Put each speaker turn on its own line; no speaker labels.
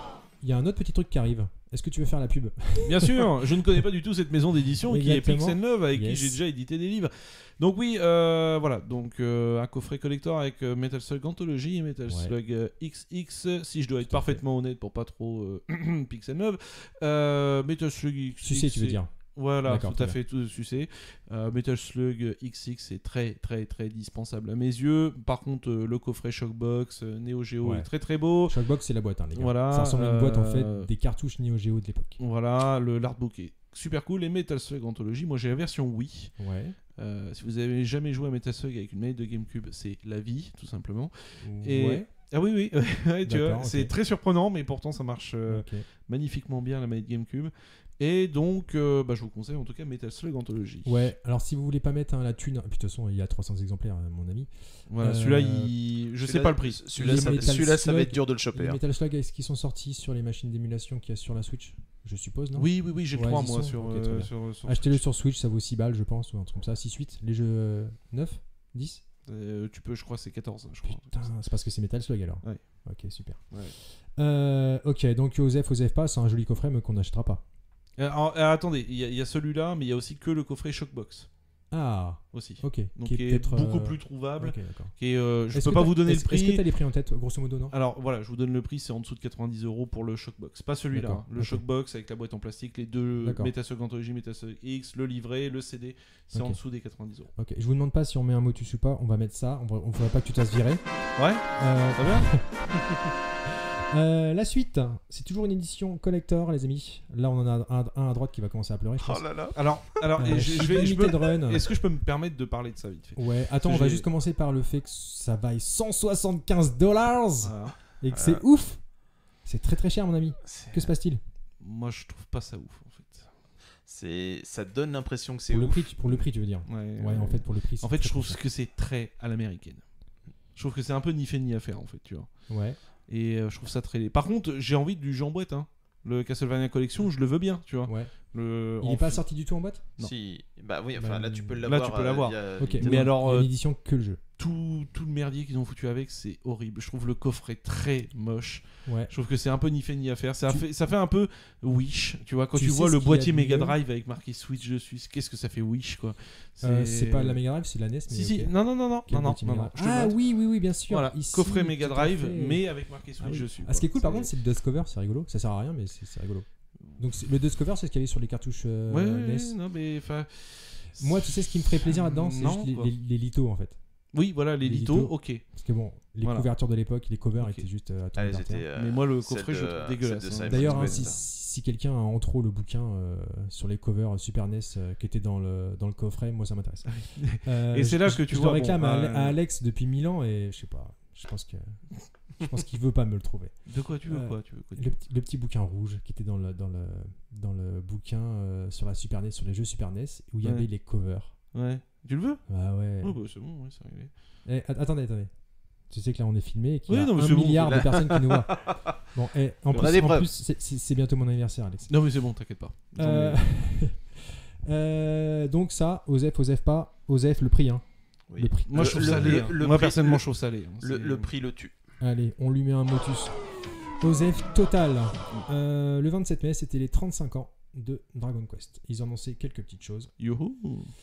il y a un autre petit truc qui arrive. Est-ce que tu veux faire la pub
Bien sûr, je ne connais pas du tout cette maison d'édition qui est
Exactement.
Pix Love avec
Yes.
qui j'ai déjà édité des livres. Donc oui, euh, voilà, donc euh, un coffret collector avec euh, Metal Slug Anthology et Metal
Ouais.
Slug euh, XX, si je dois être
Tout à fait.
parfaitement honnête pour pas trop euh, Pix Love. Metal Slug XX.
Tu sais, tu veux
et-
dire.
Voilà,
D'accord,
tout à
très
fait, tout sucé. Euh, Metal Slug XX est très, très, très dispensable à mes yeux. Par contre, euh, le coffret Shockbox, euh, Neo Geo
Ouais.
est très, très beau.
Shockbox, c'est la boîte, hein, les gars.
Voilà,
ça ressemble à une boîte en fait
euh,
des cartouches Neo Geo de l'époque.
Voilà, le l'artbook est super cool. Et Metal Slug Anthology, moi j'ai la version Wii.
Ouais.
Euh, si vous avez jamais joué à Metal Slug avec une manette de GameCube, c'est la vie, tout simplement. Et Ah oui, oui, ouais, tu vois,
D'accord, ok.
c'est très surprenant, mais pourtant ça marche euh,
Ok.
magnifiquement bien la manette GameCube. Et donc, euh, bah, je vous conseille en tout cas Metal Slug Anthology.
Ouais, alors si vous voulez pas mettre hein, la thune, puis de toute façon il y a 300 exemplaires, hein, mon ami.
Voilà,
Euh,
celui-là, il... je sais
Celui-là-
pas le prix.
Celui-là,
Les
ça,
Metal
celui-là, ça va
Slug,
être dur de le choper.
Les
hein.
Metal Slug, est-ce qu'ils sont sortis sur les machines d'émulation qu'il y a sur la Switch Je suppose, non
Oui, oui, oui, j'ai le
Ouais,
3
ils y
moi
sont.
sur.
Ok,
euh,
très bien.
sur- sur-
Achetez-le sur Switch, ça vaut 6 balles, je pense, ou un truc comme ça. 6, 8. Les jeux euh, 9 10
Euh, tu peux, je crois, c'est 14. Je crois.
Putain, c'est parce que c'est Metal Slug alors.
Ouais.
Ok, super.
Ouais.
Euh, ok, donc Osef, Osef pas, c'est un joli coffret, mais qu'on n'achètera pas.
Euh, alors, alors, attendez, il y a, il y a celui-là, mais il y a aussi que le coffret Shockbox
Ah,
aussi.
ok.
Donc,
qui
qui
est
est,
peut-être,
beaucoup
euh,
plus trouvable.
ok, d'accord.
Qui est, euh, je
Est-ce
peux
que
pas
t'as-
vous donner le
est-ce- Est-ce que
prix.
t'as les prix en tête, grosso modo, non
Alors voilà, je vous donne le prix, c'est en dessous de 90 euros pour le Shockbox. Pas celui-là,
D'accord,
hein. le
ok.
Shockbox avec la boîte en plastique, les deux
D'accord.
Metasug Anthology, Metasug X, le livret, le CD, c'est en
Ok.
dessous des 90 euros.
Ok, je vous demande pas si on met un motus ou pas, on va mettre ça, on va, on voudrait pas que tu te fasses virer.
Ouais,
Euh,
ça va
euh, la suite, c'est toujours une édition collector, les amis. Là, on en a un, un à droite qui va commencer à pleurer, je pense.
Oh là là.
Alors, alors
Euh,
et je, je vais, je
Limited
peux-
Run.
est-ce que je peux me permettre de parler de ça vite fait
Ouais, attends, on va
J'ai-
juste commencer par le fait que ça vaille 175 dollars
Ah,
et
Euh.
que c'est ouf. C'est très très cher, mon ami.
C'est-
Que se passe-t-il
Moi je trouve pas ça ouf en fait.
C'est, ça donne l'impression que c'est
Pour le
ouf.
prix, tu- pour le prix, tu veux dire
Ouais,
Ouais, en fait, pour le prix. c'est
Euh, En fait,
très,
je trouve
très
que c'est très à l'américaine. Je trouve que c'est un peu ni fait ni à faire en fait, tu vois.
cher. Ouais.
Et euh, je trouve ça très. laid. Par contre, j'ai envie du jambouette, hein. Le Castlevania Collection, je le veux bien, tu vois.
Ouais.
Le,
Il
Hein en
est pas
fi-
sorti du tout en boîte
Non.
Si, bah oui, enfin
Bah,
là tu peux
là,
l'avoir.
tu peux
euh,
l'avoir.
via
Ok.
Nintendo.
Mais alors,
Il y a
euh,
une édition que le jeu.
tout, tout le merdier qu'ils ont foutu avec, c'est horrible. Je trouve le coffre est très moche.
Ouais.
Je trouve que c'est un peu ni fait ni à faire. Ça,
Tu-
fait, ça fait un peu Wish, tu vois. Quand
Tu
tu,
sais
vois
ce
le
qu'il y a
boîtier
de
Mega
mieux
Drive avec marqué Switch dessus, c'est- qu'est-ce que ça fait Wish, quoi
Euh, C'est pas la Mega Drive, c'est la NES. mais
Si, si,
ok.
non, non, non, non,
Quel
non, non,
petit
non,
Mega
non, je
Drive.
te
Ah
le montre.
oui, oui, oui, bien sûr.
Voilà,
Ici,
coffret
tout
Mega
à
Drive,
fait.
mais avec marqué Switch
Ah oui.
dessus.
Ah, ce qui est
quoi.
cool par contre, c'est le dust cover, c'est rigolo. Ça sert à rien, mais c'est c'est rigolo. Donc c'est- le dust cover, c'est ce qu'il y avait sur les cartouches euh,
Ouais,
NES.
ouais, non, mais enfin.
Moi, tu sais ce qui me ferait plaisir là-dedans, c'est
Non,
juste les,
quoi.
les- les lithos en fait.
Oui, voilà, les
Les
lithos,
lithos.
ok.
Euh,
Parce que bon, les
Voilà.
couvertures de l'époque, les covers
Ok.
étaient juste euh, à
Ah,
tomber
elles
par
étaient,
terre.
euh,
Mais moi, le
celles
coffret, je
de-
le trouve
celles de
dégueulasse, hein.
Simon
D'ailleurs, hein,
West.
si, si quelqu'un a en trop le bouquin euh, sur les covers Super NES euh, qui était dans le, dans le coffret, moi ça m'intéresse. Euh,
Ah Et c'est là
je-
que tu
je
vois,
le réclame
bon,
à,
euh,
à Alex depuis mille ans et je sais pas, je pense que je pense qu'il veut pas me le trouver.
De quoi tu veux,
Euh,
quoi, tu veux, quoi, tu
Le, petit- le petit bouquin rouge qui était dans le dans le dans le bouquin euh, sur la Super NES, sur les jeux Super NES où il y
Ouais.
avait les covers.
veux. Ouais. Tu le veux
Ah ouais.
Ouais, bah, c'est bon, ouais, c'est réglé.
Eh, att- attendez, attendez. Tu sais que là on est filmé et qu'il y
Oui,
a
non, mais
un
c'est bon,
milliard
c'est-
de personnes qui nous voient. Bon, eh, en
On a des
plus, en
preuves.
plus, c'est- c'est c'est bientôt mon anniversaire, Alex.
Non, mais c'est bon, t'inquiète pas. J'en ai-
Euh, euh, donc ça, Osef, Osef pas, Osef le prix. Hein.
Oui.
le prix.
Moi, je trouve
le-
ça laid.
le-
hein.
le
Moi,
prix-
personnellement,
le-
je trouve ça laid. hein.
Le,
C'est-
le prix le tue.
Allez, on lui met un motus. Osef total. Euh, le 27 mai, c'était les 35 ans de Dragon Quest. Ils ont annoncé quelques petites choses.
Youhou